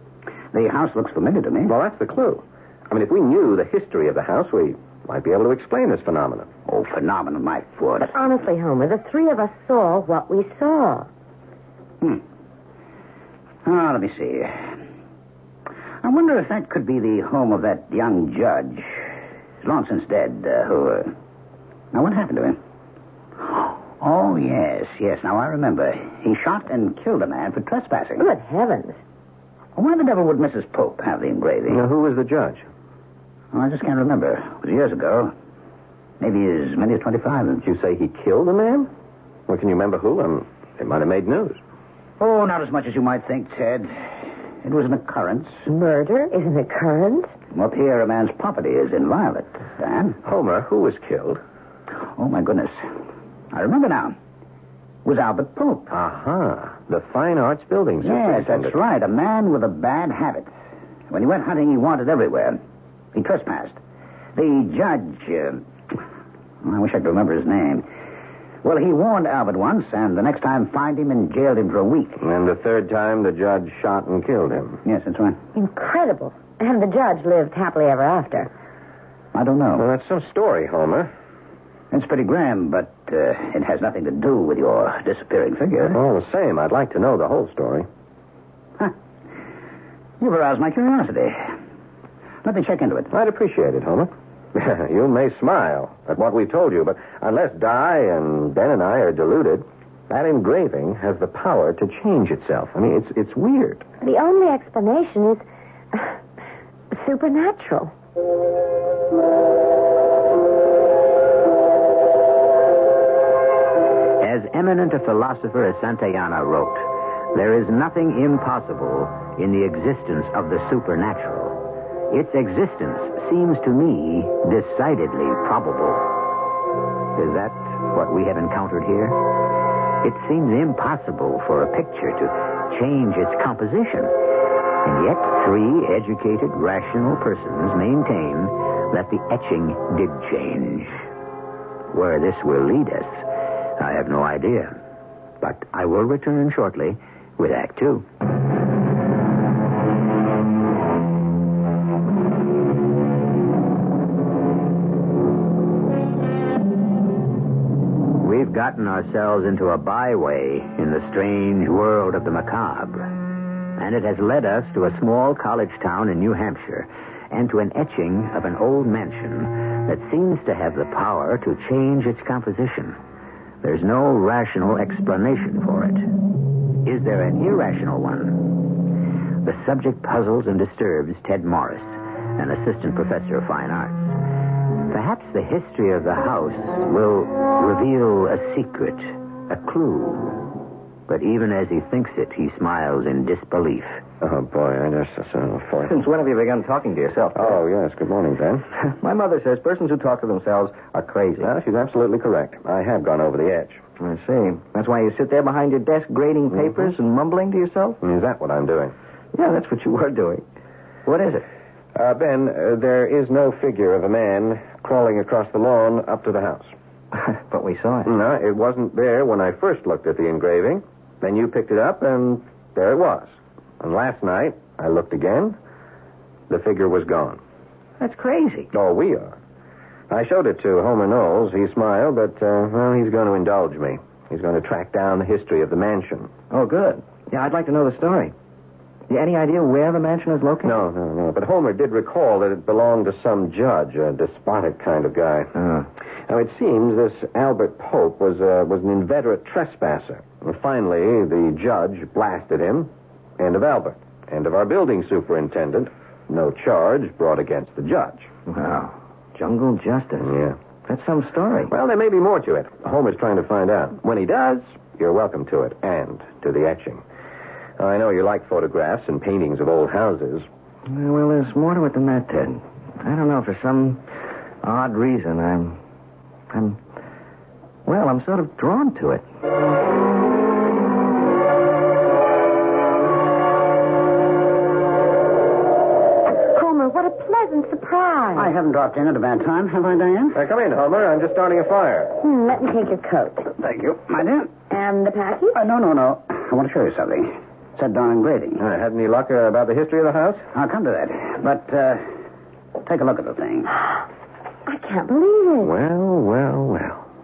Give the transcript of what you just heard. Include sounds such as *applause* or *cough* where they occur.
The house looks familiar to me. Well, that's the clue. I mean, if we knew the history of the house, we might be able to explain this phenomenon. Oh, phenomenal, my foot. But honestly, Homer, the three of us saw what we saw. Ah, let me see. I wonder if that could be the home of that young judge. He's long since dead, uh, who. Uh... Now, what happened to him? Oh, yes, yes. Now, I remember. He shot and killed a man for trespassing. Good heavens. Why the devil would Mrs. Pope have the engraving? Now, who was the judge? Well, I just can't remember. It was years ago. Maybe as many as 25. Did you say he killed a man? Well, can you remember who? Um, it might have made news. Oh, not as much as you might think, Ted. It was an occurrence. Murder is an occurrence? Up here, a man's property is inviolate, Dan. Homer, who was killed? Oh, my goodness. I remember now. It was Albert Pope. Aha. The Fine Arts Building Yes, that's Superintendent. right. A man with a bad habit. When he went hunting, he wandered everywhere. He trespassed. The judge. Uh, I wish I could remember his name. Well, he warned Albert once, and the next time fined him and jailed him for a week. And the third time, the judge shot and killed him. Yes, that's right. Incredible. And the judge lived happily ever after. I don't know. Well, that's some story, Homer. It's pretty grim, but uh, it has nothing to do with your disappearing figure. All the same, I'd like to know the whole story. You've aroused my curiosity. Let me check into it. I'd appreciate it, Homer. *laughs* you may smile at what we've told you, but unless Di and Ben and I are deluded, that engraving has the power to change itself. I mean, it's it's weird. The only explanation is uh, supernatural. As eminent a philosopher as Santayana wrote, there is nothing impossible in the existence of the supernatural. Its existence seems to me decidedly probable. Is that what we have encountered here? It seems impossible for a picture to change its composition. And yet, three educated, rational persons maintain that the etching did change. Where this will lead us, I have no idea. But I will return shortly with Act Two. We've gotten ourselves into a byway in the strange world of the macabre. And it has led us to a small college town in New Hampshire and to an etching of an old mansion that seems to have the power to change its composition. There's no rational explanation for it. Is there an irrational one? The subject puzzles and disturbs Ted Morris, an assistant professor of fine arts. Perhaps the history of the house will reveal a secret, a clue. But even as he thinks it, he smiles in disbelief. Oh, boy, I just so forth. Since when have you begun talking to yourself? Oh, yes. Good morning, Ben. *laughs* My mother says persons who talk to themselves are crazy. Well, she's absolutely correct. I have gone over the edge. I Mm-hmm. see. That's why you sit there behind your desk grading papers and mumbling to yourself? Is that what I'm doing? Yeah, that's what you were doing. What is it? Uh, ben, uh, there is no figure of a man crawling across the lawn up to the house. *laughs* but we saw it. No, it wasn't there when I first looked at the engraving. Then you picked it up, and there it was. And last night, I looked again. The figure was gone. That's crazy. Oh, we are. I showed it to Homer Knowles. He smiled, but, uh, well, he's going to indulge me. He's going to track down the history of the mansion. Oh, good. Yeah, I'd like to know the story. You any idea where the mansion is located? No, no, no. But Homer did recall that it belonged to some judge, a despotic kind of guy. Ah. Now, it seems this Albert Pope was, uh, was an inveterate trespasser. And finally, the judge blasted him. End of Albert. End of our building superintendent. No charge brought against the judge. Wow. Jungle justice. Yeah. That's some story. Well, there may be more to it. Homer's trying to find out. When he does, you're welcome to it and to the etching. Oh, I know you like photographs and paintings of old houses. Well, there's more to it than that, Ted. I don't know. For some odd reason, I'm, I'm, well, I'm sort of drawn to it. Homer, what a pleasant surprise. I haven't dropped in at a bad time, have I, Diane? Uh, come in, Homer. I'm just starting a fire. Hmm, let me take your coat. Thank you. My dear? And the package? Uh, no, no, no. I want to show you something. It's that darn engraving. Uh, had any luck uh, about the history of the house? I'll come to that. But, uh, take a look at the thing. I can't believe it. Well, well, well.